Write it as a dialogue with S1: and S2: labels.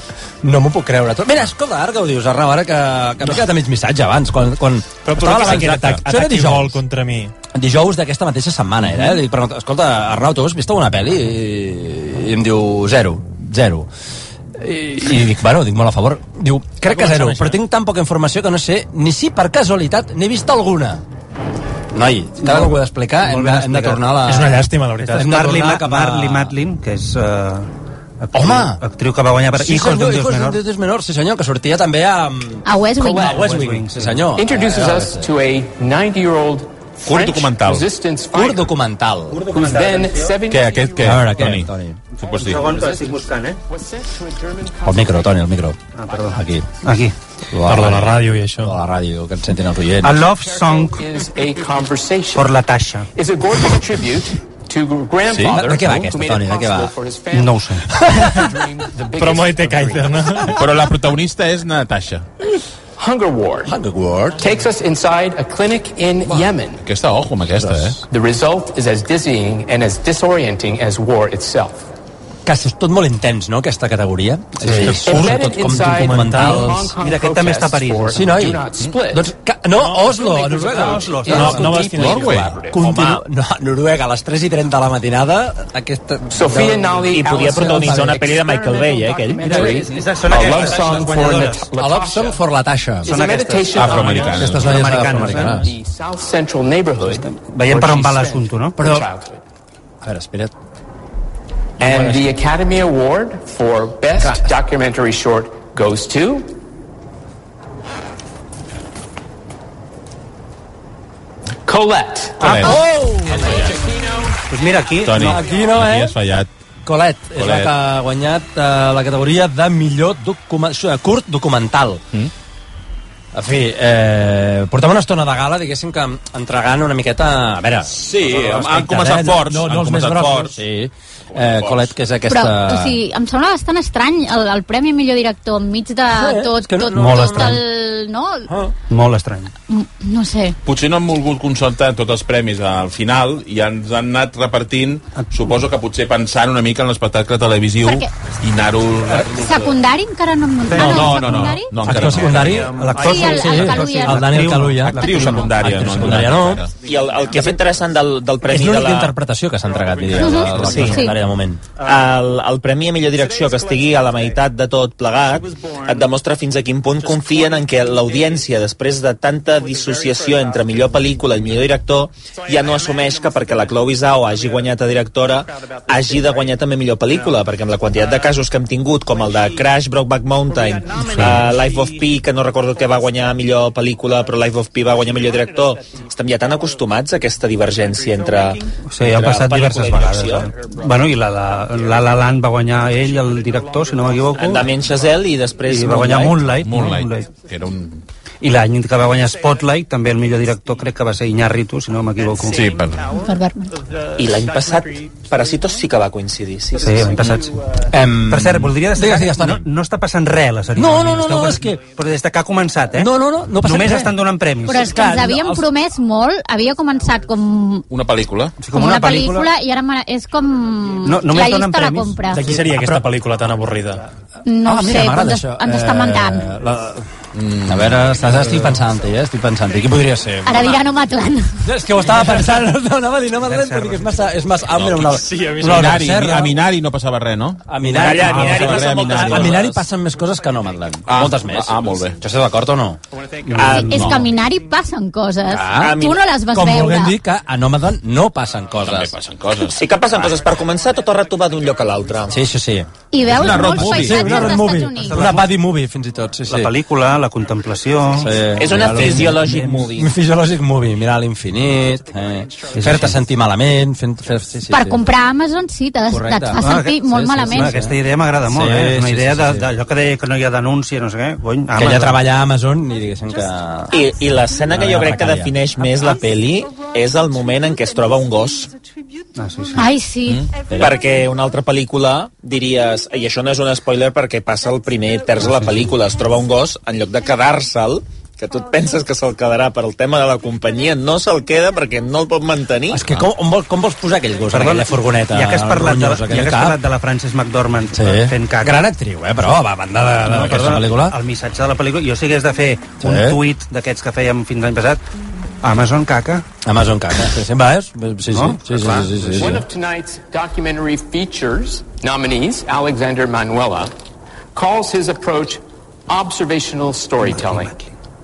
S1: No m'ho puc creure. Tu- Mira, escolta, ara que ho dius, Arnau, ara que, que m'he quedat a mig missatge abans, quan, quan
S2: Però, però
S1: estava
S2: què és
S1: abans
S2: aquest
S1: d'acte.
S2: atac,
S1: Això era
S2: atac i
S1: dijous.
S2: vol contra mi?
S1: dijous d'aquesta mateixa setmana era, eh? Dic, però, escolta, Arnau, tu has vist alguna pel·li? I, i em diu, zero, zero. I, i dic, bueno, dic molt a favor. Diu, crec que zero, però tinc tan poca informació que no sé ni si per casualitat n'he vist alguna. Noi, cada
S3: Molt-
S1: cop ho he d'explicar, hem,
S3: molt
S1: de-
S3: ben
S1: hem de
S3: explicat.
S1: tornar a la...
S2: És una llàstima, la veritat.
S1: Hem de
S3: Marley,
S1: tornar
S3: Ma
S1: cap a-
S3: Marley Matlin, que és... Uh, actriu,
S1: Home!
S3: Actriu que va guanyar per
S1: Sí,
S3: Hijos de
S1: senyor,
S3: un Dios
S1: Hijos
S3: Menor.
S1: Dios Menor, sí senyor, que sortia també amb...
S4: A West Wing.
S1: A West Wing, sí senyor.
S5: Introduces
S1: Eh,
S5: us to a 90-year-old
S6: Curt
S5: French
S6: documental.
S5: resistance
S1: Curt
S5: fighter
S1: documental.
S5: who's then 70
S6: Què, aquest, què?
S1: A veure, què,
S6: Toni?
S1: Toni?
S6: Què pots dir?
S3: Segon, estic buscant, eh?
S5: was sent to a German
S1: El micro, Toni, el micro.
S3: Ah, perdó.
S1: Aquí.
S3: Aquí.
S2: Per la ràdio i això.
S1: Per la ràdio, que ens sentin els oients.
S3: A love song
S5: is a conversation
S3: por la tasha.
S5: is a gorgeous tribute to grandfather
S1: De- de què va
S5: who
S1: aquesta,
S5: made it
S1: Toni, de què va?
S5: possible for his family
S3: No ho sé.
S5: to dream the biggest
S2: Promo de Kaiser, no?
S6: Però la protagonista és Natasha.
S5: hunger war
S1: Hunger World.
S5: takes us inside a clinic in Yemen
S6: Aquesta, ojo amb aquesta, eh?
S5: the result is as dizzying and as disorienting as war itself
S1: que és tot molt intens, no?, aquesta categoria.
S5: Sí.
S1: És que surt
S5: Embedded
S1: tot com
S5: inside the Hong
S1: documentals...
S5: Kong Mira, aquest també està a París. protests for
S1: Sí, noi.
S5: do not split.
S1: Doncs, que, no, Oslo, a Noruega.
S5: No, Oslo, no, no, no, Norway.
S1: Continu... No, Noruega, a les 3 i 30 de la matinada, aquesta...
S5: Sofia Nolly,
S1: I podia protagonitzar una pel·li de Michael Bay, eh, aquell.
S5: A love song for Nat-
S1: A love song for Latasha.
S5: It's a meditation on
S1: Afroamericanes. Aquestes noies afroamericanes.
S5: The South Central neighborhood.
S3: Veiem per on va
S5: where she
S3: l'assumpte, no?
S5: spent
S3: Però-
S5: her childhood.
S1: Ah, A veure, espera't.
S5: And the Academy Award for Best Documentary Short goes to Colette.
S6: Colette.
S1: Oh!
S3: Pues mira, aquí...
S6: Toni,
S1: no, aquí no, eh?
S6: Aquí has fallat.
S1: Colet, és la
S6: Colette.
S1: que ha guanyat eh, la categoria de millor document, eh, curt documental. Mm? En fi, eh, portem una estona de gala, diguéssim que entregant una miqueta... A veure...
S6: Sí,
S1: amb tot el
S6: han
S1: respecte,
S6: començat
S1: eh?
S6: forts,
S1: No,
S6: han
S1: no, els més
S6: començat
S1: grossos.
S6: forts.
S1: Sí. Eh, Colet, que és aquesta...
S4: Però, o sigui, em sembla bastant estrany el, el Premi a Millor Director enmig de
S1: Sí,
S4: tot,
S1: és que no-
S4: tot,
S1: no- Molt
S4: tot
S1: estrany.
S4: el... No?
S3: Molt estrany.
S4: Mm, No sé.
S6: Potser no han volgut concentrar tots els premis al final i ens han anat repartint, suposo que potser pensant una mica en l'espectacle televisiu
S4: Perquè-
S6: i anar-ho...
S4: Secundari encara no... Ah, No,
S6: no, no, no. no encara
S1: Actor secundari? L'actor
S4: Sí, el- el Caluya.
S1: El Daniel Caluya.
S6: Actriu secundària.
S1: Actriu secundària, no.
S7: I el, el que és interessant del, del
S1: És
S7: premi de
S1: l'única
S7: la...
S1: interpretació que s'ha entregat, diria,
S7: Mhm.
S1: de l'actor
S7: Sí.
S1: secundari de moment.
S7: El, el Premi a Millor Direcció que estigui a la meitat de tot plegat et demostra fins a quin punt confien en que l'audiència, després de tanta dissociació entre millor pel·lícula i millor director, ja no assumeix que perquè la Chloe Zhao hagi guanyat a directora hagi de guanyar també millor pel·lícula, perquè amb la quantitat de casos que hem tingut, com el de Crash, Brokeback Mountain, uh, Life of Pi, que no recordo que va guanyar millor pel·lícula, però Life of Pi va guanyar millor director, estem ja tan acostumats a aquesta divergència entre...
S3: Sí, ha
S7: entre
S3: passat
S7: pel·lícula
S3: diverses
S7: i
S3: vegades.
S7: direcció.
S3: Eh? Bueno, i la, la, la, la Land va guanyar ell, el director, si no m'equivoco.
S7: En Damien Chazelle i després...
S3: I va guanyar Moonlight.
S6: Moonlight.
S3: Moonlight.
S6: Era un...
S3: I l'any que va guanyar Spotlight, també el millor director crec que va ser Iñárritu, si no m'equivoco.
S6: Sí, per...
S4: Per Bergman.
S7: I l'any passat Parasitos sí que va coincidir. Sí,
S3: Sí, l'any passat.
S1: Em...
S3: Per cert, voldria destacar
S1: Digues, digues,
S3: que
S1: Toni.
S3: no, no està passant res a la cerimònia.
S1: No, no, no,
S3: Esteu
S1: no,
S3: per-
S1: és que-
S3: Però des de que ha començat, eh?
S1: No, no, no, no passa
S3: Només
S1: res.
S3: estan donant premis.
S4: Però és que ens havíem promès molt, havia començat com,
S6: Una pel·lícula.
S4: com, una, pel·lícula i ara me- és com...
S2: No- només
S4: la
S2: donen
S4: llista la
S2: premis.
S4: compra.
S2: De qui seria aquesta pel·lícula tan avorrida?
S4: No ho sé,
S1: m'agrada
S4: però ens,
S1: Ah, això.
S4: ens està
S1: Eh,
S4: mentant.
S1: La... Mm, a veure, estàs, estic pensant-hi, eh? Estic pensant-hi. Qui podria ser?
S4: Ara dirà no Matlan.
S1: És que ho estava pensant, no, anava a dir, no m'agrada, perquè és massa... És massa ample, una... una hora
S6: Minari,
S1: serra.
S6: a Minari no passava res, no?
S1: A Minari,
S6: Ah,
S1: a
S6: no passava
S1: Minari,
S6: res,
S1: passen
S6: a
S1: moltes
S6: Minari.
S1: coses. a Minari passen més coses que no, Madlen.
S6: Ah,
S1: moltes més.
S6: ah, molt bé.
S1: Jo sé d'acord o no?
S4: Sí, és que a Minari passen coses.
S1: Ah,
S4: tu no les vas
S1: Com
S4: veure.
S1: volguem dir que a Nomadland no passen coses. També
S6: passen coses.
S7: Sí que passen coses. Per començar, tot el rato va d'un lloc a l'altre.
S1: Sí, sí, sí.
S4: I veus molts
S1: Sí,
S4: paisatges
S1: una road
S4: d'Estats
S1: movie.
S4: Units.
S1: Una buddy movie, fins i tot. Sí, sí.
S3: La pel·lícula, la contemplació...
S1: Sí,
S7: És una
S1: mirar
S7: physiologic
S1: l'infinit.
S7: movie.
S1: Un physiologic movie, mirar a l'infinit, eh, fer-te sentir malament, fent, fer, sí, sí,
S4: Per
S1: sí.
S4: comprar Amazon sí, t'has- et fa sentir molt malament.
S3: Ah, Sí, aquesta idea m'agrada molt,
S1: Sí,
S3: eh? És una
S1: sí,
S3: idea
S1: sí,
S3: de,
S1: sí.
S3: d'allò que deia que no hi ha denúncia, no sé què. ah, Cony,
S1: Que ja treballa a Amazon i diguéssim que...
S7: I, i l'escena que jo crec que
S1: Precària.
S7: defineix més la peli és el moment en què es troba un gos.
S3: Ah, sí, sí.
S4: Ai, sí.
S7: Perquè una altra pel·lícula diries... I això no és un spoiler perquè passa el primer terç de la pel·lícula. Es troba un gos, en lloc de quedar-se'l, que tu et penses que se'l quedarà per el tema de la companyia, no se'l queda perquè no el pot mantenir.
S1: És que com, on vol, com vols posar aquell gos, Perdó, aquella furgoneta?
S3: ja que has parlat, de, la-
S1: ronyós,
S3: ja
S1: aquell
S3: que has
S1: cap?
S3: parlat de la Frances McDormand
S1: Sí.
S3: fent caca.
S1: Gran actriu, eh, però, va, a banda de-
S3: Ah, No,
S1: d'aquesta
S3: perdona,
S1: pel·lícula.
S3: El missatge de la pel·lícula, jo sé que has de fer
S1: Sí.
S3: un tuit d'aquests que fèiem fins l'any passat, Amazon caca.
S1: Amazon caca. Sí, sí, va, és? Sí, sí,
S3: No? Ah,
S1: sí, sí, sí, sí, sí,
S5: One
S1: sí.
S5: of tonight's documentary features nominees, Alexander Manuela, calls his approach observational storytelling,